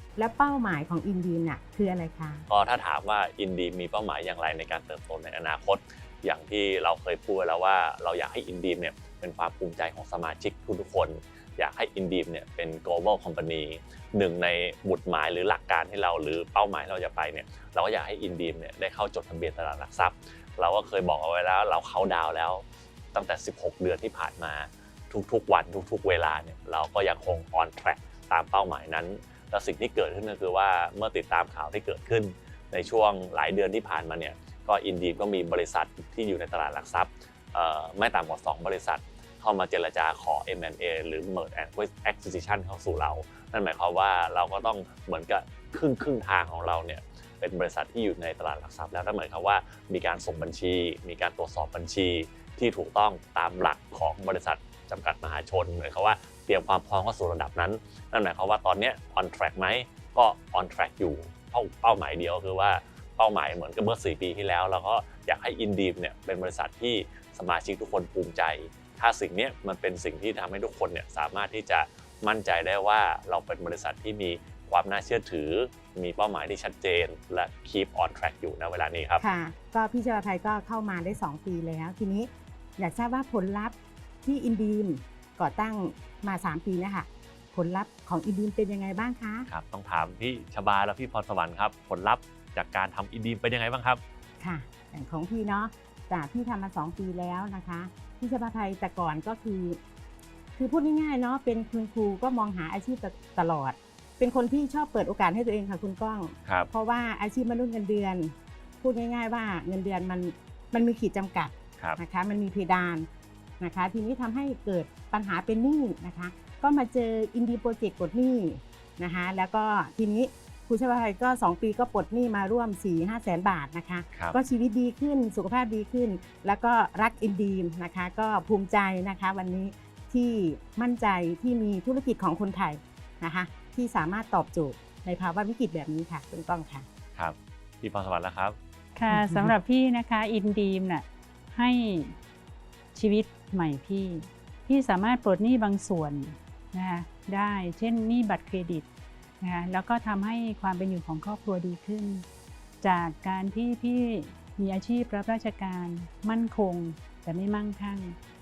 และเป้าหมายของอินดีมน่ะคืออะไรคะก็ถ้าถามว่าอินดีมมีเป้าหมายอย่างไรในการเติบโตในอนาคต อย่างที่เราเคยพูดแล้วว่าเราอยากให้อินดีมเนี่ยเป็นความภูมิใจของสมาชิกทุกๆคน อยากให้อินดีมเนี่ยเป็น global company หนึ่งในหมุดหมายหรือหลักการที่เราหรือเป้าหมายที่เราจะไปเนี่ยเราก็อยากให้อินดีมเนี่ยได้เข้าจดทะเบียนตลาดหลักทรัพย์ เราก็เคยบอกเอาไว้แล้วเราเขาดาวแล้ว ตั้งแต่ 16 เดือนที่ผ่านมาทุกๆ วันทุกๆ เวลาเนี่ยเราก็ยังคง on track ตามเป้าหมายนั้นแล้วสิ่งที่เกิดขึ้นก็คือว่าเมื่อติดตามข่าวที่เกิดขึ้นในช่วงหลายเดือนที่ผ่านมาเนี่ย ก็อินดีก็มีบริษัทที่อยู่ในตลาดหลักทรัพย์ไม่ต่ำกว่า 2 บริษัท เข้ามาเจรจาขอ M&A หรือ Merge and Acquisition เข้าสู่เรา นั่นหมายความว่าเราก็ต้องเหมือนกับครึ่งครึ่งทางของเราเนี่ยเป็นบริษัทที่อยู่ในตลาดหลักทรัพย์แล้วนั่นหมายความว่ามีการส่งบัญชี มีการตรวจสอบบัญชีที่ถูกต้องตามหลักของบริษัทจำกัดมหาชนหมายความว่าเตรียมความพร้อมเข้าสู่ระดับนั้น นั่นหมายความว่าตอนนี้ on track ไหมก็ on track อยู่เป้าเป้าหมายเดียวคือว่า เป้าหมายเหมือนกับเมื่อ 4 ปีที่แล้วเราก็อยากให้อินดีมเนี่ยเป็นบริษัทที่สมาชิกทุกคนภูมิใจ ถ้าสิ่งเนี้ยมันเป็นสิ่งที่ทำให้ทุกคนเนี่ยสามารถที่จะมั่นใจได้ว่าเราเป็นบริษัทที่มีความน่าเชื่อถือ มีเป้าหมายที่ชัดเจน และ keep on track อยู่ณเวลานี้ครับค่ะก็พี่ชบาภัยก็เข้ามาได้ 2 ปีแล้ว ทีนี้อยากทราบว่าผลลัพธ์ที่อินดีมก่อตั้งมา 3 ปีเนะคะผลลัพธ์ของอินดีมเป็นยังไงบ้างคะครับต้องถามพี่ชบาและพี่พรสวรรค์ครับ ผลลัพธ์ จากการทำอินดีมเป็นยังไงบ้างครับ ค่ะอย่างของพี่เนาะจากพี่ทำมา2ปีแล้วนะคะพี่ชบาภัยแต่ก่อนก็คือ คือพูดง่ายๆเนาะเป็นคุณครูก็มองหาอาชีพตลอด เป็นคนที่ชอบเปิดโอกาสให้ตัวเองค่ะคุณก้องครับเพราะว่าอาชีพมนุษย์เงินเดือน พูดง่าย ๆ ว่าเงินเดือนมันมันมีขีดจำกัดครับนะคะมันมีเพดานนะคะ ทีนี้ทำให้เกิดปัญหาเป็นหนี้นะคะ ก็มาเจออินดีโปรเจกต์ปลดหนี้นะคะ แล้วก็ทีนี้ ครูชวาไทยก็ 2 ปีก็ปลดหนี้มาร่วม 4 5แสนบาทนะคะ ครับ ก็ชีวิตดีขึ้นสุขภาพดีขึ้น แล้วก็รักอินดีมนะคะ ก็ภูมิใจนะคะวันนี้ที่มั่นใจที่มีธุรกิจของคนไทยนะคะ ที่สามารถตอบโจทย์ในภาวะวิกฤตแบบนี้ค่ะคุณก้องค่ะ ครับพี่พรสวรรค์แล้วครับ ค่ะอือฮึสำหรับพี่นะคะอินดีมน่ะให้ชีวิตใหม่พี่ พี่สามารถปลดหนี้บางส่วนนะคะได้ เช่นหนี้บัตรเครดิต นะคะแล้วก็ทำให้ความเป็นอยู่ของครอบครัวดีขึ้น จากการที่พี่มีอาชีพรับราชการมั่นคงแต่ไม่มั่งคั่ง